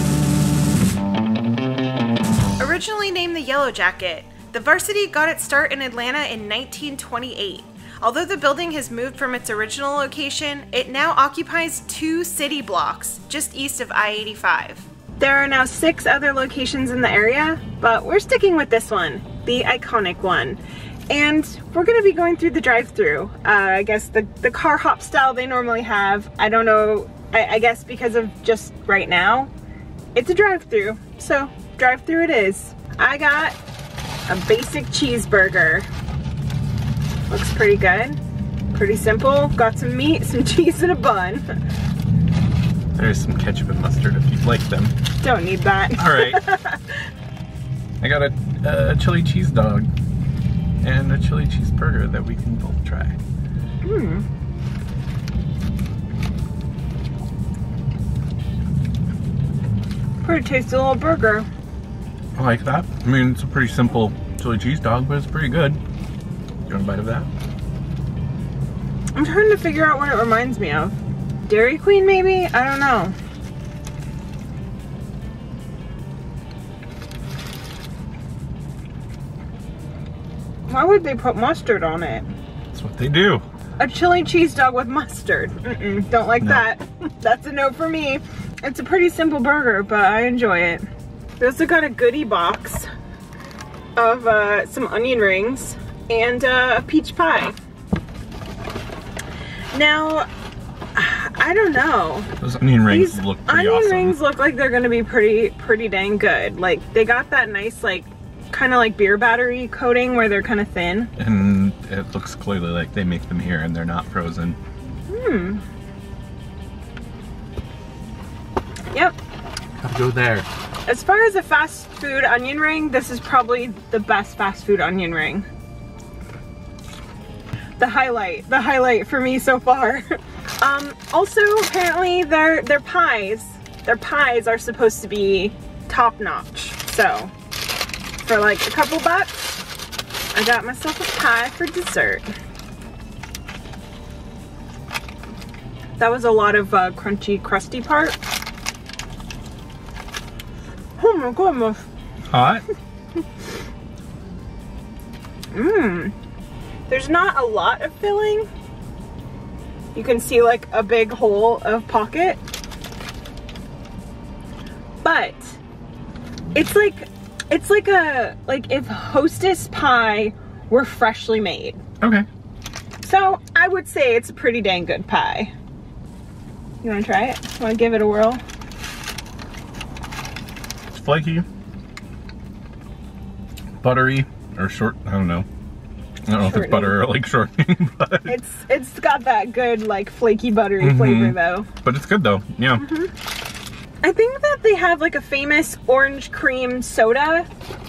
Originally named the Yellow Jacket, the varsity got its start in Atlanta in 1928. Although the building has moved from its original location, it now occupies two city blocks just east of I-85. There are now six other locations in the area, but we're sticking with this one, the iconic one. And we're gonna be going through the drive-through. Uh, I guess the, the car hop style they normally have. I don't know, I, I guess because of just right now, it's a drive-through. So drive-through it is. I got a basic cheeseburger. Looks pretty good. Pretty simple. Got some meat, some cheese, and a bun. There's some ketchup and mustard if you'd like them. Don't need that. All right. I got a, a chili cheese dog and a chili cheese burger that we can both try. Hmm. Pretty tasty little burger. I like that. I mean, it's a pretty simple chili cheese dog, but it's pretty good. You want a bite of that? I'm trying to figure out what it reminds me of. Dairy Queen, maybe? I don't know. Why would they put mustard on it? That's what they do. A chili cheese dog with mustard. Mm -mm, don't like no. that. That's a no for me. It's a pretty simple burger, but I enjoy it. We also got a goodie box of uh, some onion rings and uh, a peach pie. Now, I don't know. Those onion rings These look pretty onion awesome. rings look like they're gonna be pretty, pretty dang good. Like they got that nice, like, kind of like beer battery coating where they're kind of thin. And it looks clearly like they make them here and they're not frozen. Hmm. Yep. Gotta go there. As far as a fast food onion ring, this is probably the best fast food onion ring. The highlight, the highlight for me so far. um, also, apparently their, their pies, their pies are supposed to be top notch. So, for like a couple bucks, I got myself a pie for dessert. That was a lot of uh, crunchy, crusty part. Oh my goodness. Hot? Mmm. There's not a lot of filling. You can see like a big hole of pocket. But it's like it's like a like if hostess pie were freshly made. Okay. So I would say it's a pretty dang good pie. You wanna try it? Wanna give it a whirl? flaky, buttery, or short, I don't know. I don't know if it's butter or like shortening, but it's it's got that good like flaky buttery mm -hmm. flavor though. But it's good though, yeah. Mm -hmm. I think that they have like a famous orange cream soda,